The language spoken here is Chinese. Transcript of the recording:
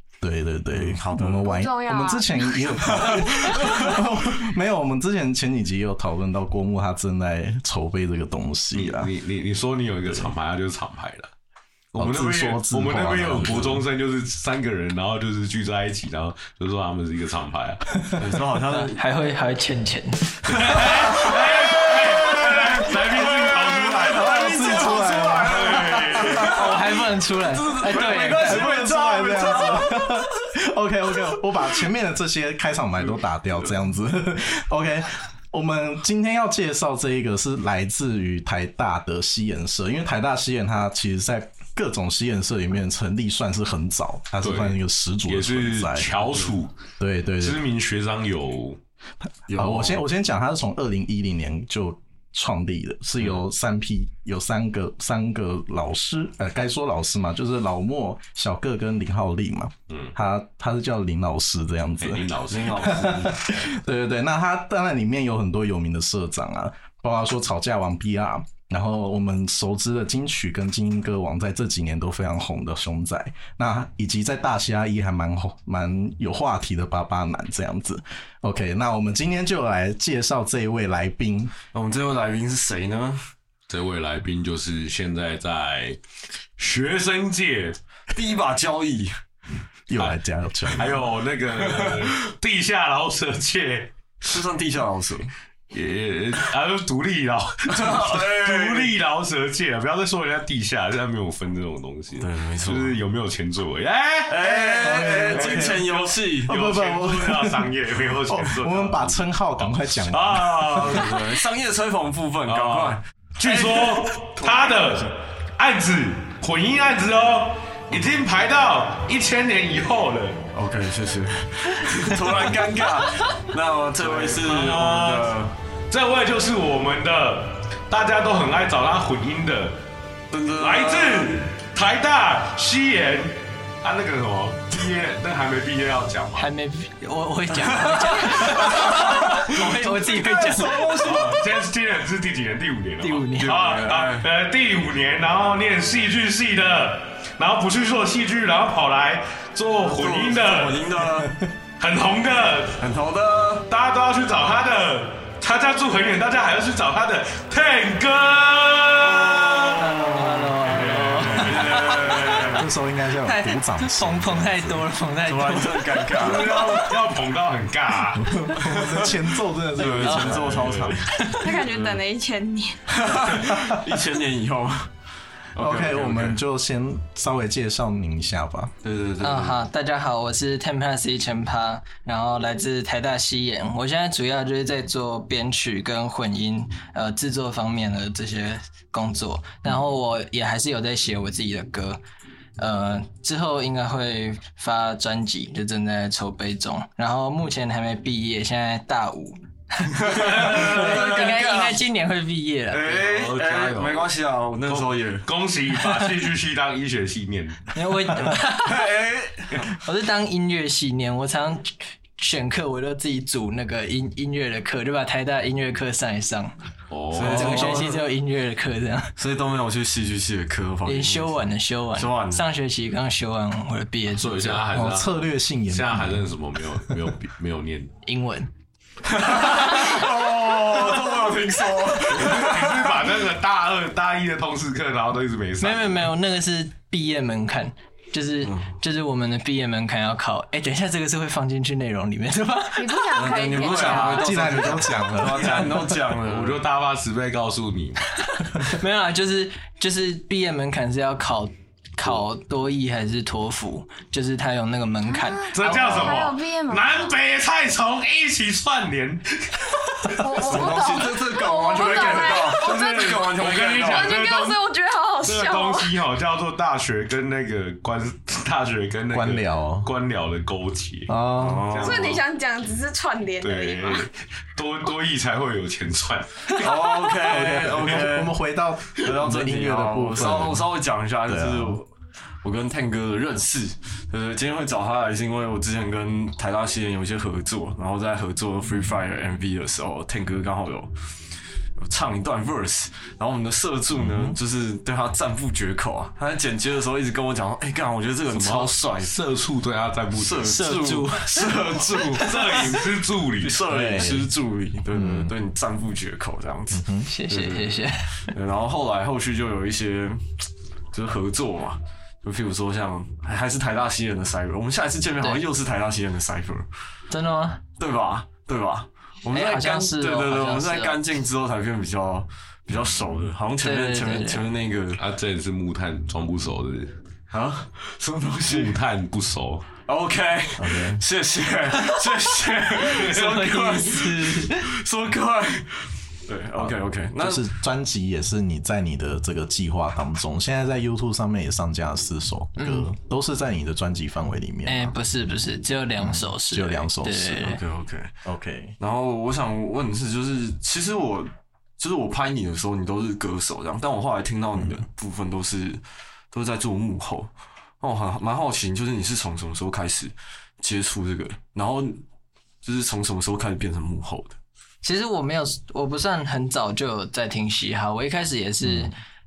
对对嗯对，好的我们玩，不重要我啊们之前也 有没有，我们之前前几集也有讨论到郭牧他正在筹备这个东西你啦。你你你说你有一个厂牌，那就是厂牌了。哦嗯我们那边自说有自我们话那边有这样子国中生，就是三个人，然后就是聚在一起，然后就说他们是一个厂牌啊。你说好像是还会还会欠钱？来宾是跑出来的，自己出来了， 我哦还不能出来。哎，对，还不能出来这样子。OK OK，我把前面的这些开场白都打掉，这样子。OK，我们今天要介绍这一个是来自于台大的西研社，因为台大西研它其实在各种西研社里面成立算是很早，它是对算一个始祖也的存是在。翘楚对对对知，名学长有哦好，呃我先我先讲，它是从二零一零年就创立的，嗯是由三批有三个三个老师，呃，该说老师嘛，就是老莫、小个跟林浩利嘛，嗯，他他是叫林老师这样子，哎林老师，林老师，对对对，那他当然里面有很多有名的社长啊，包括说吵架王 BR，然后我们熟知的金曲跟金鹰歌王在这几年都非常红的熊仔，那以及在大嘻哈一还蛮红、蛮有话题的巴巴男这样子。OK，那我们今天就来介绍这一位来宾，那我们这位来宾是谁呢？这位来宾就是现在在学生界，第一把交椅，又来加油！还有那个地下老舍界，是上地下老鼠，也还有独立老独立老舍界，啊不要再说人家地下，现在没有分这种东西。对，没错就。是有没有钱作为？哎哎，金钱游戏，哦有不不钱做到商业，没有钱做我到们把称号赶快讲完。啊，对商业吹捧部分，赶快哦。据说他的案子混音案子哦，已经排到一千年以后了。 OK，谢谢。突然尴尬，那么这位是我们的这位就是我们的，大家都很爱找他混音的，噔噔来自台大西研，啊那个什么毕业，那还没毕业要讲吗？还没，我我会 讲，我会讲， 我会我自己会讲。 现在今年是第几年？第五年了吗。第五年啊啊呃，第五年，然后念戏剧系的，然后不去做戏剧，然后跑来做混音混的，音的，很红的，很头的，大家都要去找他的。他家住很远，大家还要去找他的 Ten 哥。这时候应该叫太鼓 掌声。捧捧太多了，捧太突多然了。真的尴尬。 要要捧到很尬、啊，我们的前奏真的是有对，前奏超长，他感觉等了一千年。一千年以后。 OK，我们就先稍微介绍您一下吧。对对对对嗯，好，大家好，我是 Ten Plus 一千趴，然后来自台大西演。我现在主要就是在做编曲跟混音，呃，制作方面的这些工作。然后我也还是有在写我自己的歌，呃，之后应该会发专辑，就正在筹备中。然后目前还没毕业，现在大五， 应该应该今年会毕业了。好哎加哎，油没关系啊，我那时候也。恭喜把戏剧系当医学系念。因为我哎， 我是当音乐系念，我常常选课，我都自己组那个音音乐的课，就把台大音乐课上一上，哦，整个学期只有音乐的课这样。所以都没有去戏剧系的科吧？也修完了，修完了，修完了上学期刚修完我的毕业作所以现业，在还哦，是策略性演现绎在还认识什么没有没有没有念？英文。哦，这我有听说。 你是把那个大二大一的通识课，然后都一直没上没有没有没有，那个是毕业门槛，就是、嗯就是我们的毕业门槛要考。哎、等一下，这个是会放进去内容里面是 吧？你不想可以你点不想啊啊？既然你都讲了，既然你都讲了，我我就就大发慈悲告诉你，没有啊，就是就是毕业门槛是要考考多益还是托福，就是它有那个门槛。哦这叫什还有毕业么？吗南北菜虫一起串联。我我不东西，这懂，这梗我完全没 get 到，这这梗完全没 get 我到完跟。全告诉我觉得好好这个笑东哦。西哈、叫做大学跟那个官，大学跟那个官僚官僚的哦啊勾结。哦，这样所以你想讲只是串联而已对嘛？多多亿才会有钱赚。哦 OK 我们 OK，我们回到回到正音题乐的啊，部我稍我分。稍微讲一下，就对啊是我我跟 Ten 哥的认识。呃，今天会找他来是因为我之前跟台大西人有一些合作，然后在合作 Free Fire MV 的时候，Ten 哥刚好有有唱一段 verse，然后我们的社助呢，就是对他赞不绝口啊。他在剪接的时候一直跟我讲说：“哎、干，我觉得这个人超帅。”社畜对他赞不绝口，社社 助助，社助，摄影师助理。摄影师助理，对对对，对你赞不绝口这样子。谢谢嗯谢谢。对然后后来后续就有一些就是合作嘛，就譬如说像还还是台大西人的 Cyber，我们下一次见面好像对又是台大西人的 Cyber，真的吗？对吧？对吧？我们哎在好像干、是哦对对好对，像我们在是哦干净之后才变比较比较熟的，好像前面对对对前面对前面那个啊，这也是木炭装不熟的，啊什么东木西炭不 熟。 ？OK，, 谢谢谢谢，什说么意快思？说快，对，OK OK，那就是专辑也是你在你的这个计划当中，现在在 YouTube 上面也上架了四首歌，都是在你的专辑范围里面 哎、吗。不是不是，只有两首诗而已，只有两首对诗对对 OK OK。 OK，然后我想问的是，就是其实我就是我拍你的时候，你都是歌手这样，但我后来听到你的部分都是、都是在做幕后。那我很蛮好奇，就是你是从什么时候开始接触这个，然后就是从什么时候开始变成幕后的？其实我没有，我不算很早就有在听嘻哈，我一开始也是，